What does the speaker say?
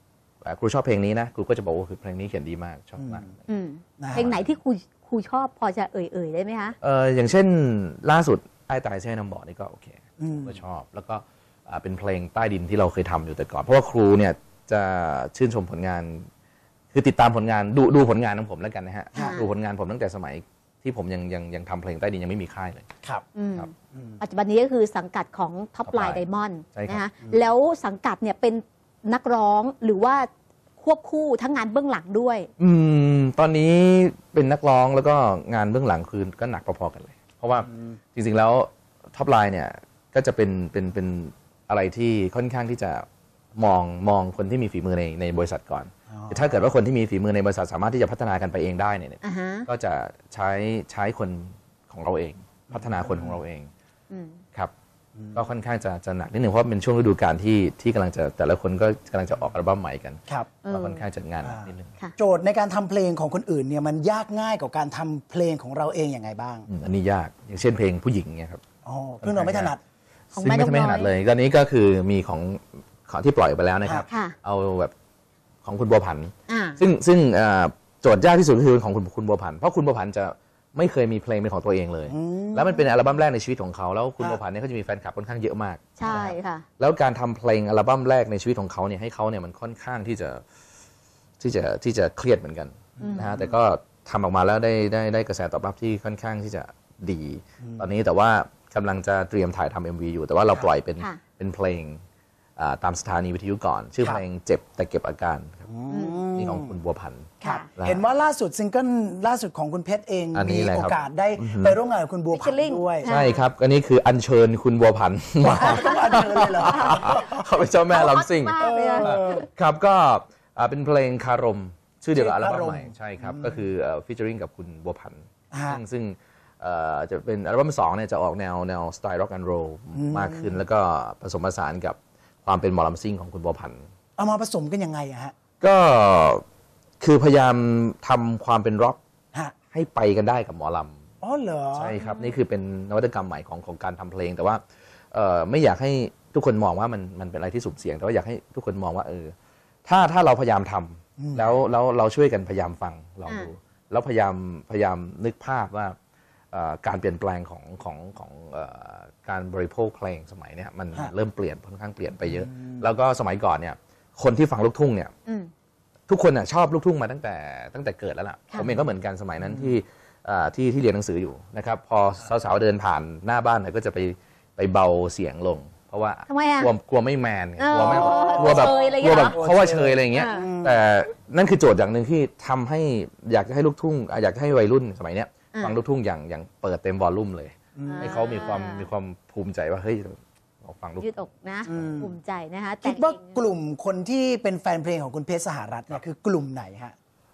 อะครูชอบเพลงนี้นะครูก็จะบอกว่าคือเพลงนี้เขียนดีมากชอบมากอืมนะฮะ เพลงไหนที่ครูครูชอบพอจะเอ่ยๆได้ไหมคะ เอออย่างเช่นล่าสุดไอ้ตายใช่น้ำบ่อนี่ก็โอเคก็ชอบ แล้วก็อะเป็นเพลงใต้ดินที่เราเคยทำอยู่แต่ก่อน เพราะว่าครูเนี่ยจะชื่นชมผลงาน คือติดตามผลงานดูดูผลงานของผมแล้วกันนะฮะค่ะ ดูผลงานผมตั้งแต่สมัย ที่ผมยังยังยังทำเพลงใต้ดินยังไม่มีค่ายเลย ครับ อืมครับปัจจุบันนี้ก็คือสังกัดของท็อป Top ไลน์ Line ไดมอนด์ใช่ครับ นะคะแล้วสังกัดเนี่ยเป็นนักร้องหรือว่าควบคู่ทั้งงานเบื้องหลังด้วย อืมตอนนี้เป็นนักร้องแล้วก็งานเบื้องหลังคือก็หนักพอๆกันเลย เพราะว่าจริงๆแล้วท็อปไลน์เนี่ยก็จะเป็นเป็นเป็นอะไรที่ค่อนข้างที่จะมองมองคนที่มีฝีมือในในบริษัทก่อนแต่ ถ้าเกิดว่าคนที่มีฝีมือในบริษัทสามารถที่จะพัฒนากันไปเองได้เนี่ยอ่าฮะก็จะใช้ใช้คนของเราเอง พัฒนาคนของเราเองอืมครับก็ค่อนข้างจะจะหนักนิดหนึ่งเพราะเป็นช่วงฤดูกาลที่ที่กำลังจะแต่ละคนก็กำลังจะออกอัลบั้มใหม่กันครับก็ค่อนข้างจะงานหนักนิดนึงโจทย์ในการทำเพลงของคนอื่นเนี่ยมันยากง่ายกว่าการทำเพลงของเราเองอย่างไงบ้างอืมอันนี้ยากอย่างเช่นเพลงผู้หญิงเนี่ยครับอ๋อเพื่อนเราไม่ถนัดของซึ่งแม่ไม่นกไม่ถน้นัอดยเลยตอนนี้ก็คือมีของของที่ปล่อยไปแล้วนะครับค่ะเอาแบบ ของคุณบัวผันอ่าซึ่งซึ่งเอ่อโจทย์ยากที่สุดก็คือของคุณคุณบัวผัน เพราะคุณบัวผันจะไม่เคยมีเพลงเป็นของตัวเองเลย แล้วมันเป็นอัลบั้มแรกในชีวิตของเขา แล้วคุณครับบัวผันเนี่ยเขาจะมีแฟนคลับค่อนข้างเยอะมาก ใช่ค่ะ แล้วการทำเพลงอัลบั้มแรกในชีวิตของเขาเนี่ยให้เขาเนี่ยมันค่อนข้างที่จะที่จะที่จะเครียดเหมือนกันนะฮะแต่ก็ทำออกมาแล้วได้ได้ได้กระแสตอบรับที่ค่อนข้างที่จะดี ตอนนี้แต่ว่ากำลังจะเตรียมถ่ายทำ MV อยู่ แต่ว่าเราปล่อยเป็นค่ะเป็นเพลงอ่า ตามสถานีวิทยุก่อน ชื่อครับเพลงเจ็บแต่เก็บอาการครับนี่ของคุณบัวพันธ์ครับนะฮะเห็นว่าล่าสุดซิงเกิลล่าสุดของคุณเพชรเองอันนี้มีแหละโอครับ กาสได้ไปร่วมงานกับคุณบัวผัน Featuring ด้วยค่ะใช่ครับอันนี้คืออัญเชิญคุณบัวพันธ์มาต้องอัญเชิญเลยเหรอ เขาเป็นเจ้าแม่ลำซิ่งมากเลยอะ ครับก็อ่าเป็นเพลงคารม ชื่อเดียวกับอัลบั้มคารมใหม่ ใช่ครับ ก็คือฟิชเจอริงกับคุณบัวพันธ์ฮะ ซึ่งซึ่งเอ่อจะเป็นอัลบั้มสองเนี่ยจะออกแนวแนวสไตล์ร็อกแอนด์โรลมากขึ้น แล้วก็ผสมผสานกับ ความเป็นหมอลำซิ่งของคุณบัวพันธ์เอามาผสมกันยังไงอะฮะ ก็คือพยายามทำความเป็นร็อกฮะ ให้ไปกันได้กับหมอลำ อ๋อเหรอ ใช่ครับ นี่คือเป็นนวัตกรรมใหม่ของของการทำเพลง แต่ว่าเอ่อไม่อยากให้ทุกคนมองว่ามันมันเป็นอะไรที่สุ่มเสี่ยง แต่ว่าอยากให้ทุกคนมองว่าเออถ้าถ้าเราพยายามทำแล้วแล้วเราช่วยกันพยายามฟังลองดู แล้วพยายามพยายามนึกภาพว่าเอ่อ การเปลี่ยนแปลงของของของเอ่อการบริโภคเพลงสมัยเนี้ยมันฮะเริ่มเปลี่ยนค่อนข้างเปลี่ยนไปเยอะ แล้วก็สมัยก่อนเนี่ยคนที่ฟังลูกทุ่งเนี่ยอืมทุกคนน่ะชอบลูกทุ่งมาตั้งแต่ตั้งแต่เกิดแล้วล่ะค่ะผมเองก็เหมือนกันสมัยนั้นที่อ่าที่ที่เรียนหนังสืออยู่นะครับ พอสาวๆเดินผ่านหน้าบ้านเนี่ยก็จะไปไปเบาเสียงลง เพราะว่าทำไมอะกลัวกลัวไม่แมนไงอ๋อกลัวไม่กกลัวแบบเชยอะไรอย่างกลัเงี้วยแบบเหรอเพราะว่าเชยอะไรอย่างเงี้ยอ่าแต่นั่นคือโจทย์อย่างหนึ่งที่ทำให้อยากจะให้ลูกทุ่งอะอยากจะให้วัยรุ่นสมัยเนี้ยอ่า ฟังลูกทุ่งอย่างอย่างเปิดเต็มวอลลุ่มเลย ให้เขามีความมีความภูมิใจว่าเฮ้ยฟังลูกยืดอกนะอืมภูมิใจนะคะคิดว่าแต่งเองกลุ่มคนที่เป็นแฟนเพลงของคุณเพชรสหรัฐเนี่ยคือกลุ่มไหนฮะ